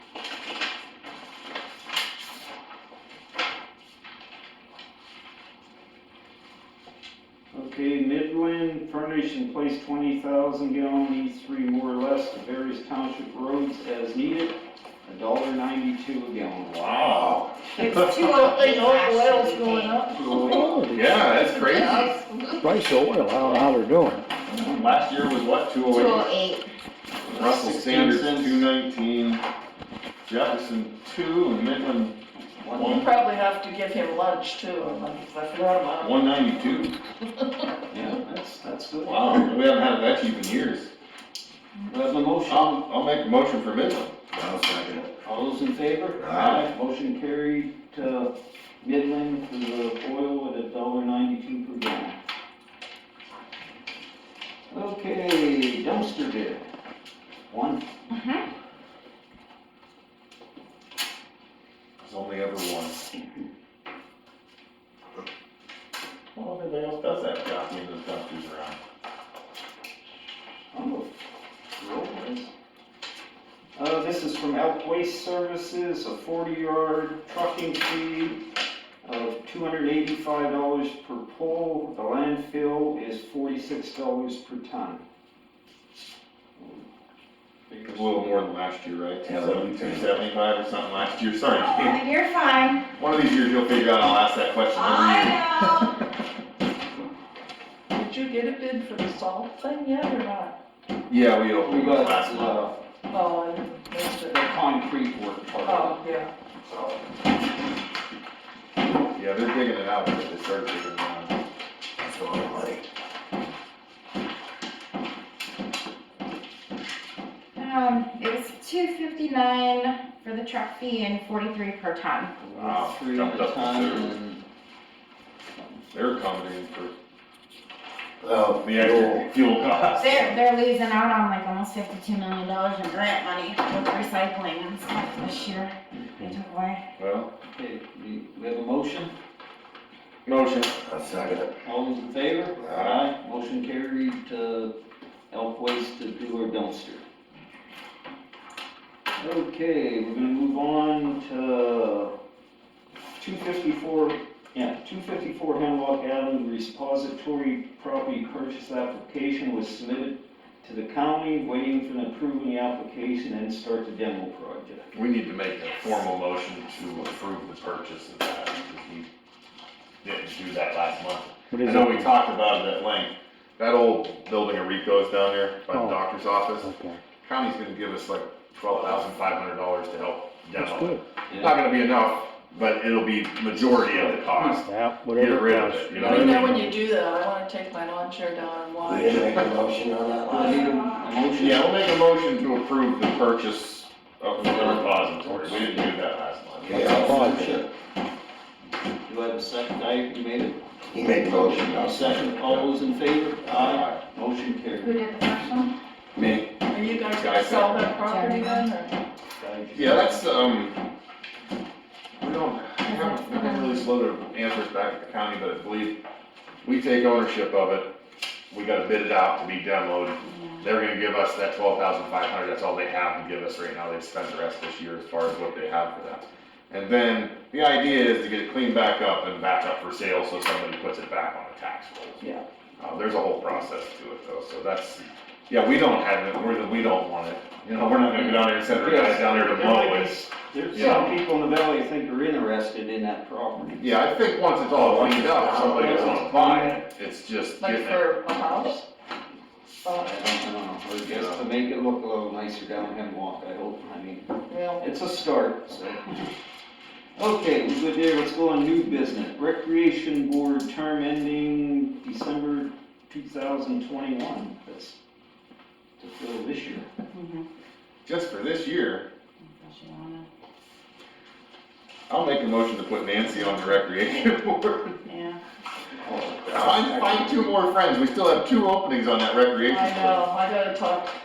Okay, Midland furnish and place twenty thousand gallon E three more or less to various township roads as needed, a dollar ninety-two a gallon. Wow. It's too old. They know to oil's actually going up. be. Yeah, that's crazy. Price of oil, I don't know how they're doing. Last year was what, two Two oh oh eight, eight? Russell Sanders, two nineteen, Jefferson, two, and Midland, We'll probably have to give him lunch too, I'm like, I forgot about him. one ninety-two. Yeah, that's, that's good. Wow, we haven't had that cheap in years. Um, Do I have a motion? I'll, I'll make a motion for Midland. I'll second it. All those in favor? Aye. Motion carried to Midland for the oil at a dollar ninety-two per gallon. Okay, dumpster bid. One, Mm-hmm. There's only ever one. Well, everybody else does that, got me those dumpsters around. I'm a roll this. Uh, this is from Elk Waste Services, a forty-yard trucking fee of two hundred eighty-five dollars per pole. The landfill is forty-six dollars per ton. It was a little more than last year, right? Yeah, that'll be Two seventy-five or something last year, sorry. Jane. you're fine, One of these years you'll figure out I'll ask that question every year. I know. Did you get a bid for the salt thing yet or not? Yeah, we We opened got, it last month. uh, Oh, I missed the it. concrete work part of it. Oh, yeah. so. Yeah, they're digging it out, but they started digging it out. That's all I'm like. Um, it was two fifty-nine for the truck fee and forty-three per ton. Wow, Three at jumped a up to time two. and They're accommodating for Well, the extra fuel costs. They're, they're losing out on like almost fifty-two million dollars in grant money with recycling and stuff this year. They took away. Well, Okay, we, we have a motion, motion. I'll second it. all those in favor? Aye. Motion carried to Elk Waste to do our dumpster. Okay, we're gonna move on to two fifty-four, yeah, two fifty-four Hemlock Avenue Repository Property Purchase Application was submitted to the county, waiting for an approval of the application and start the demo project. We need to make a formal motion to approve the purchase of that, because we didn't do that last month. What I is know we it? talked about it at length, that old building of Rico's down there by the Oh. doctor's office, Okay, county's gonna give us like twelve thousand five hundred dollars to help that's demo. it. good. Not gonna be enough, but it'll be majority of the cost. Yeah, Get whatever rid of it it, costs. you know You what know, I when mean? you do that, I wanna take my lawn chair down and We didn't watch. make a motion on that Do I last. need a a motion? Yeah, we'll make a motion to approve the purchase of the repository, we didn't do that last month. Okay, I'll second it. Do I have a second? I, you made it? He made the motion, I'll second Second, it. all those in favor? Aye. Motion Who carried. did the first one? Me. Are you guys Guys, gonna sell that property then, or? Yeah, that's, um, we don't, I haven't, I haven't really slowed it, answers back to the county, but I believe we take ownership of it. We gotta bid it out to be demoed. They're gonna give us that twelve thousand five hundred, that's all they have to give us right now. They've spent the rest this year as far as what they have for that. And then the idea is to get it cleaned back up and back up for sale so somebody puts it back on the tax rolls. Yeah. Uh, there's a whole process to it though, so that's, yeah, we don't have it, we're, the- we don't want it. You know, we're not gonna go down there and send our guys down there to There mow might it. be s- There's Yeah. some people in the valley think are interested in that property. Yeah, I think once it's all cleaned up, somebody will wanna buy it, it's just Like getting it. for a house? I Oh, don't know, or just to make it look a little nicer down Hemlock, I hope, I mean, yeah. it's a start, so. Okay, we're good there, let's go on new business, recreation board term ending December two thousand twenty-one, that's to fill this year. Mhm. Just for this year, Don't you wanna- I'll make a motion to put Nancy on the recreation board. Yeah. Oh, Find, find two more friends, we still have two openings on that I recreation board. know, I gotta talk,